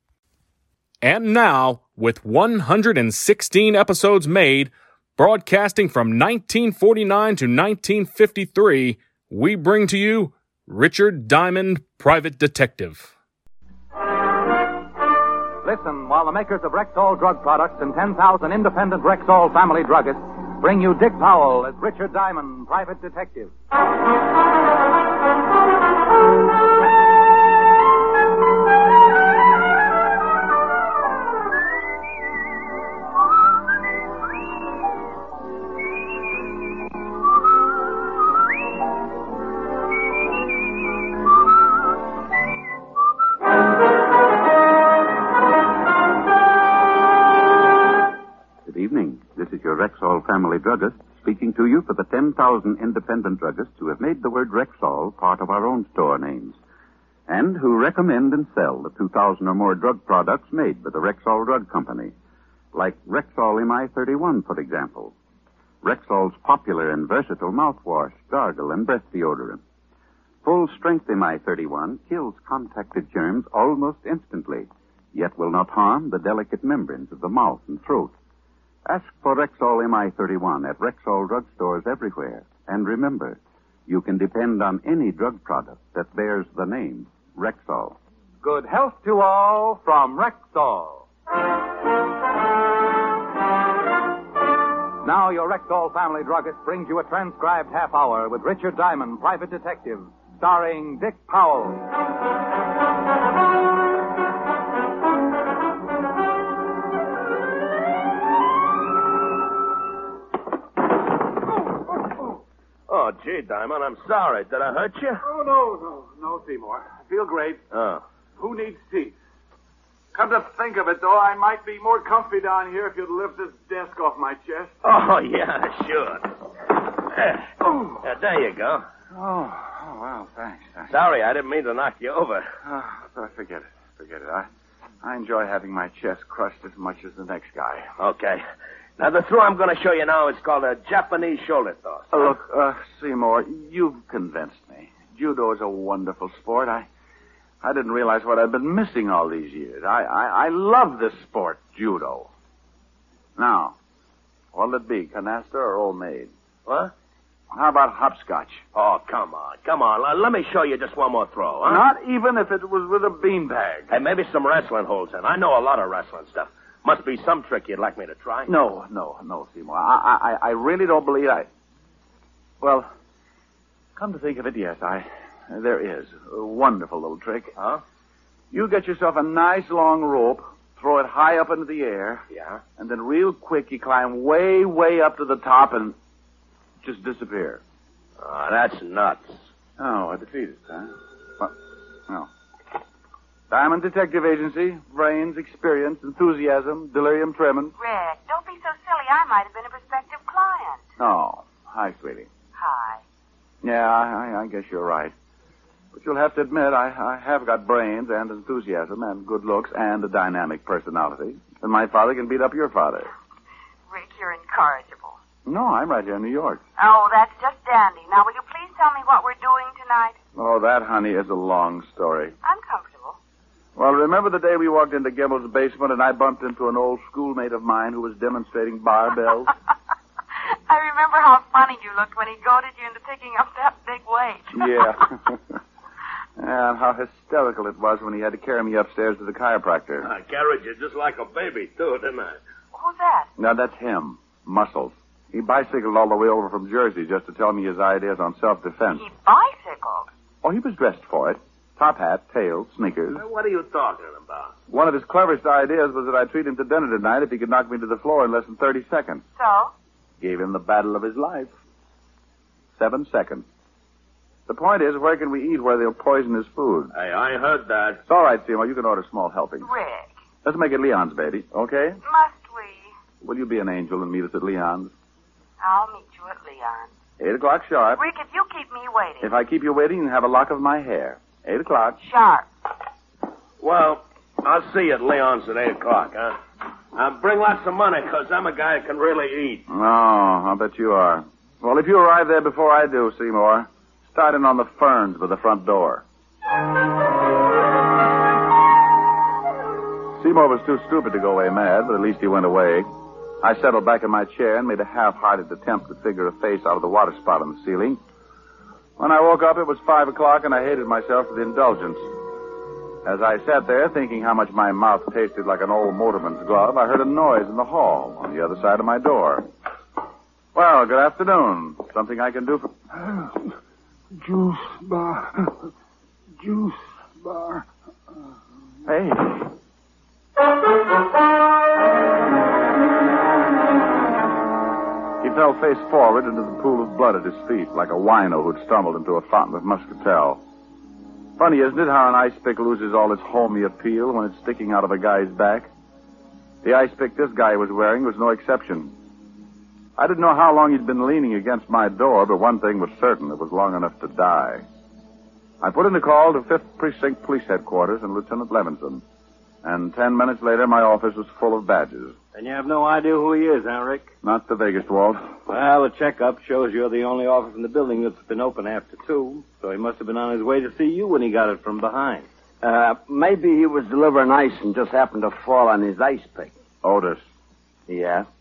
And now, with 116 episodes made, broadcasting from 1949 to 1953, we bring to you Richard Diamond, Private Detective. Listen while the makers of Rexall drug products and 10,000 independent Rexall family druggists bring you Dick Powell as Richard Diamond, private detective. Good evening. This is your Rexall family druggist speaking to you for the 10,000 independent druggists who have made the word Rexall part of our own store names and who recommend and sell the 2,000 or more drug products made by the Rexall Drug Company, like Rexall MI31, for example. Rexall's popular and versatile mouthwash, gargle, and breath deodorant. Full strength MI31 kills contacted germs almost instantly, yet will not harm the delicate membranes of the mouth and throat. Ask for Rexall MI31 at Rexall drugstores everywhere. And remember, you can depend on any drug product that bears the name Rexall. Good health to all from Rexall. Now, your Rexall family druggist brings you a transcribed half hour with Richard Diamond, private detective, starring Dick Powell. Oh, gee, Diamond, I'm sorry. Did I hurt you? Oh, no, no, no, Seymour. I feel great. Oh. Who needs seats? Come to think of it, though, I might be more comfy down here if you'd lift this desk off my chest. Oh, yeah, sure. There. Yeah, there you go. Oh, oh wow, thanks. thanks. Sorry, I didn't mean to knock you over. Ah, but forget it. Forget it. I, I enjoy having my chest crushed as much as the next guy. Okay. Now, the throw I'm going to show you now is called a Japanese shoulder toss. Uh, look, uh, Seymour, you've convinced me. Judo is a wonderful sport. I, I didn't realize what I've been missing all these years. I, I, I love this sport, judo. Now, what'll it be, canasta or old maid? What? How about hopscotch? Oh, come on, come on. L- let me show you just one more throw, huh? Not even if it was with a beanbag. Hey, maybe some wrestling holds in. I know a lot of wrestling stuff. Must be some trick you'd like me to try. No, no, no, Seymour. I, I, I really don't believe I. Well, come to think of it, yes, I. There is a wonderful little trick. Huh? You get yourself a nice long rope, throw it high up into the air, Yeah. and then real quick you climb way, way up to the top and just disappear. Oh, that's nuts. Oh, I defeated, huh? What? No. Diamond Detective Agency, brains, experience, enthusiasm, delirium tremens. Rick, don't be so silly. I might have been a prospective client. Oh, hi, sweetie. Hi. Yeah, I, I- I guess you're right. But you'll have to admit, I, I have got brains and enthusiasm and good looks and a dynamic personality. And my father can beat up your father. Rick, you're incorrigible. No, I'm right here in New York. Oh, that's just dandy. Now, will you please tell me what we're doing tonight? Oh, that, honey, is a long story. I'm comfortable. Well, remember the day we walked into Gimbel's basement and I bumped into an old schoolmate of mine who was demonstrating barbells? I remember how funny you looked when he goaded you into picking up that big weight. yeah. and how hysterical it was when he had to carry me upstairs to the chiropractor. I carried you just like a baby, too, didn't I? Who's that? Now that's him, Muscles. He bicycled all the way over from Jersey just to tell me his ideas on self-defense. He bicycled. Oh, he was dressed for it. Top hat, tail, sneakers. What are you talking about? One of his cleverest ideas was that I'd treat him to dinner tonight if he could knock me to the floor in less than 30 seconds. So? Gave him the battle of his life. Seven seconds. The point is, where can we eat where they'll poison his food? Hey, I heard that. It's all right, Seymour. You can order small helpings. Rick, Let's make it Leon's, baby. Okay? must we? Will you be an angel and meet us at Leon's? I'll meet you at Leon. Eight o'clock sharp. Rick, if you keep me waiting. If I keep you waiting, you have a lock of my hair. Eight o'clock. Sharp. Well, I'll see you at Leon's at 8 o'clock, huh? Now, bring lots of money, because I'm a guy that can really eat. No, I'll bet you are. Well, if you arrive there before I do, Seymour, start in on the ferns by the front door. Seymour was too stupid to go away mad, but at least he went away. I settled back in my chair and made a half-hearted attempt to figure a face out of the water spout on the ceiling. When I woke up, it was five o'clock, and I hated myself for the indulgence. As I sat there thinking how much my mouth tasted like an old motorman's glove, I heard a noise in the hall on the other side of my door. Well, good afternoon. Something I can do for. Juice bar. Juice bar. Hey. He fell face forward into the pool of blood at his feet, like a wino who'd stumbled into a fountain of muscatel. Funny, isn't it, how an ice pick loses all its homey appeal when it's sticking out of a guy's back? The ice pick this guy was wearing was no exception. I didn't know how long he'd been leaning against my door, but one thing was certain it was long enough to die. I put in a call to 5th Precinct Police Headquarters and Lieutenant Levinson, and ten minutes later my office was full of badges. And you have no idea who he is, huh, Rick? Not the biggest, Walt. Well, a checkup shows you're the only office in the building that's been open after two, so he must have been on his way to see you when he got it from behind. Uh, maybe he was delivering ice and just happened to fall on his ice pick. Otis. Yeah?